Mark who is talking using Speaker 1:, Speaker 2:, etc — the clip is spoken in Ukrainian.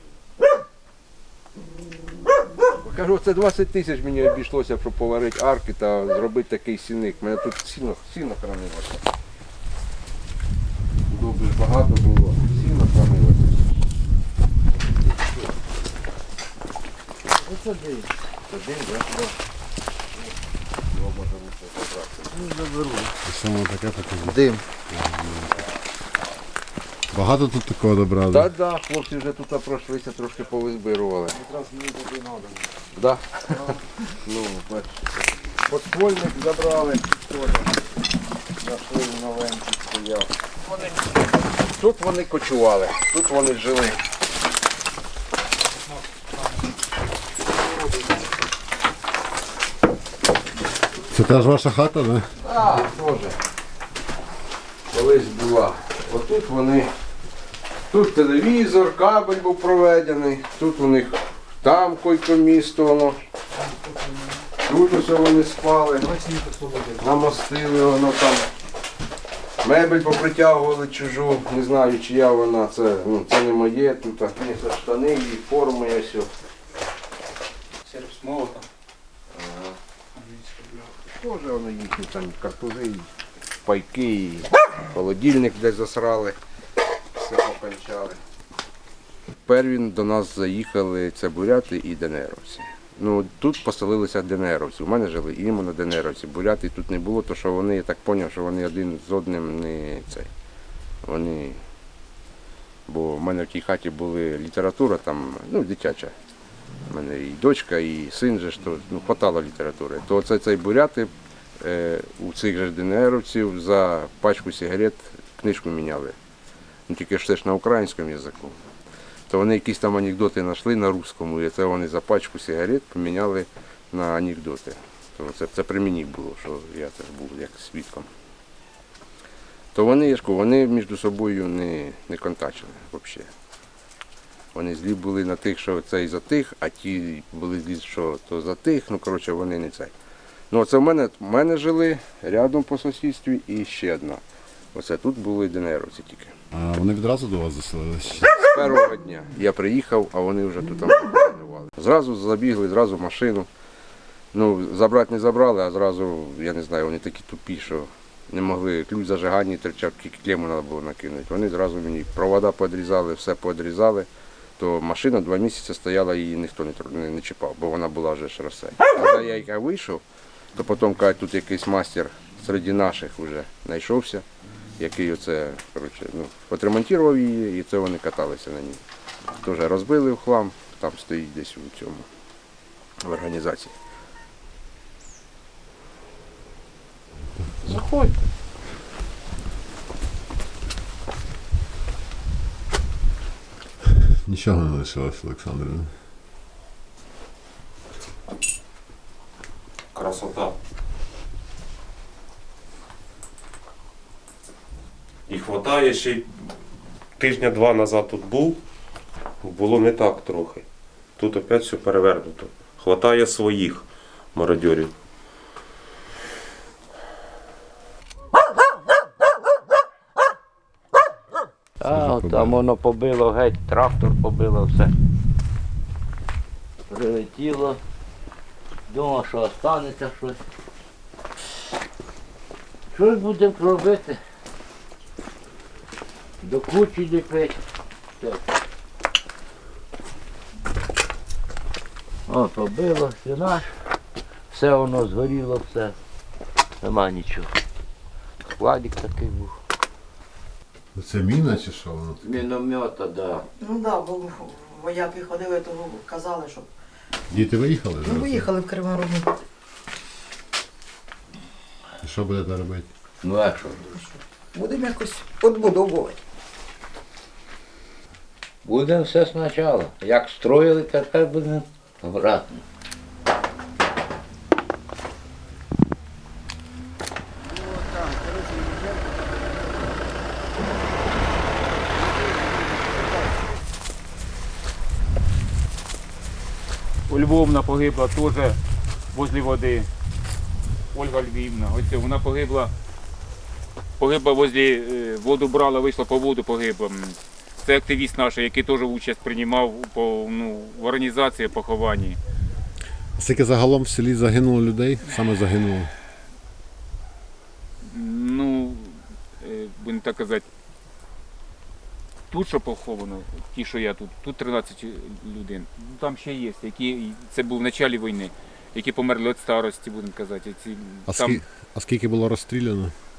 Speaker 1: Кажу, це 20 тисяч мені обійшлося, щоб поварити арки та зробити такий сіник. У мене тут сіно, сіно хранилося. Добре, багато було, сіно хранилося.
Speaker 2: Оце дивіться.
Speaker 1: Один, да? Да. Його може лучше забрати.
Speaker 2: Ну, заберу.
Speaker 3: Що воно таке таке?
Speaker 2: Дим.
Speaker 3: Багато тут такого добрали?
Speaker 1: Так, да, хлопці вже тут пройшлися, трошки повизбирували.
Speaker 2: Якраз мені туди треба.
Speaker 1: Да? ну, бачиш. Подствольник забрали, теж. Нашли новенький стояв. Тут вони кочували, тут вони жили.
Speaker 3: Це теж ваша хата, да?
Speaker 1: А, теж. Колись була. Отут вони. Тут телевізор, кабель був проведений, тут у них там койко-місто воно. Тут усе вони спали. Намостили воно там. Мебель попритягували чужу, не знаю чия вона, це, ну, це не моє, тут ні, це штани і форми і все.
Speaker 4: Сервіс молота.
Speaker 1: Тоже воно їхні там картузи, пайки, холодильник десь засрали, все покончали. Первін до нас заїхали це буряти і денеровці. Ну, тут поселилися денеровці. У мене жили іменно денеровці. Буряти тут не було, то що вони, я так зрозумів, що вони один з одним не цей. Вони. Бо в мене в тій хаті була література там, ну, дитяча. У мене і дочка, і син же то ну, хватало літератури. То це цей буряти е, у цих же ДНРовців за пачку сигарет книжку міняли. Ну, тільки ж це ж на українському язику. То вони якісь там анекдоти знайшли на русскому, і це вони за пачку сигарет поміняли на анекдоти. То це, це при мені було, що я теж був як свідком. То вони, вони між собою не, не контачили взагалі. Вони злі були на тих, що цей за тих, а ті були злі, що то за тих. Ну, коротше, вони не цей. Ну, це в мене, в мене жили рядом по сусідстві і ще одна. Оце тут були ДНРовці тільки.
Speaker 3: А вони відразу до вас заселилися?
Speaker 1: З першого дня я приїхав, а вони вже тут там працювали. Зразу забігли, зразу в машину. Ну, забрати не забрали, а зразу, я не знаю, вони такі тупі, що не могли ключ зажигання терчав, тільки клему треба було накинути. Вони зразу мені провода подрізали, все подрізали. То машина два місяці стояла, її ніхто не, не, чіпав, бо вона була вже ж росе. Коли я як вийшов, то потім кажуть, тут якийсь мастер серед наших вже знайшовся, який оце, коротше, ну, отремонтував її, і це вони каталися на ній. Теж розбили в хлам, там стоїть десь у цьому в організації. Заходь.
Speaker 3: Нічого не лишилось, Олександрівна.
Speaker 4: Красота. І хватає ще й тижня-два назад тут був. Було не так трохи. Тут опять все перевернуто. Хватає своїх мародьорів.
Speaker 2: А, от там воно побило геть, трактор побило все. Прилетіло. Думав, що останеться щось. Щось будемо робити. До кучі ліпить. О, побило, все наш. Все воно згоріло, все. Нема нічого. Складик такий був.
Speaker 3: Це міна чи що воно?
Speaker 2: Міномета, да.
Speaker 5: Ну так, да, бо вояки ходили, то казали, що
Speaker 3: Діти виїхали?
Speaker 5: ну,
Speaker 3: зараз?
Speaker 5: виїхали в Кривому Рогу.
Speaker 3: І що будете робити?
Speaker 2: Ну а що?
Speaker 5: Будемо якось відбудовувати.
Speaker 2: Будемо все спочатку. Як строїли, тепер будемо обратно.
Speaker 6: Львовна погибла теж возле води. Ольга Львівна. Ось вона погибла Погибла возле е, воду брала, вийшла по воду, погибла. Це активіст наш, який теж участь приймав по, ну, в організації похованні.
Speaker 3: Скільки загалом в селі загинуло людей? Саме загинуло.
Speaker 6: Ну, е, будемо так казати, тут що поховано, ті, що я тут, тут 13 людей. Ну, Там ще є, які, це був в началі війни, які померли від старості, будемо казати. Ці,
Speaker 3: А,
Speaker 6: там
Speaker 3: скі... а скільки було розстріляно?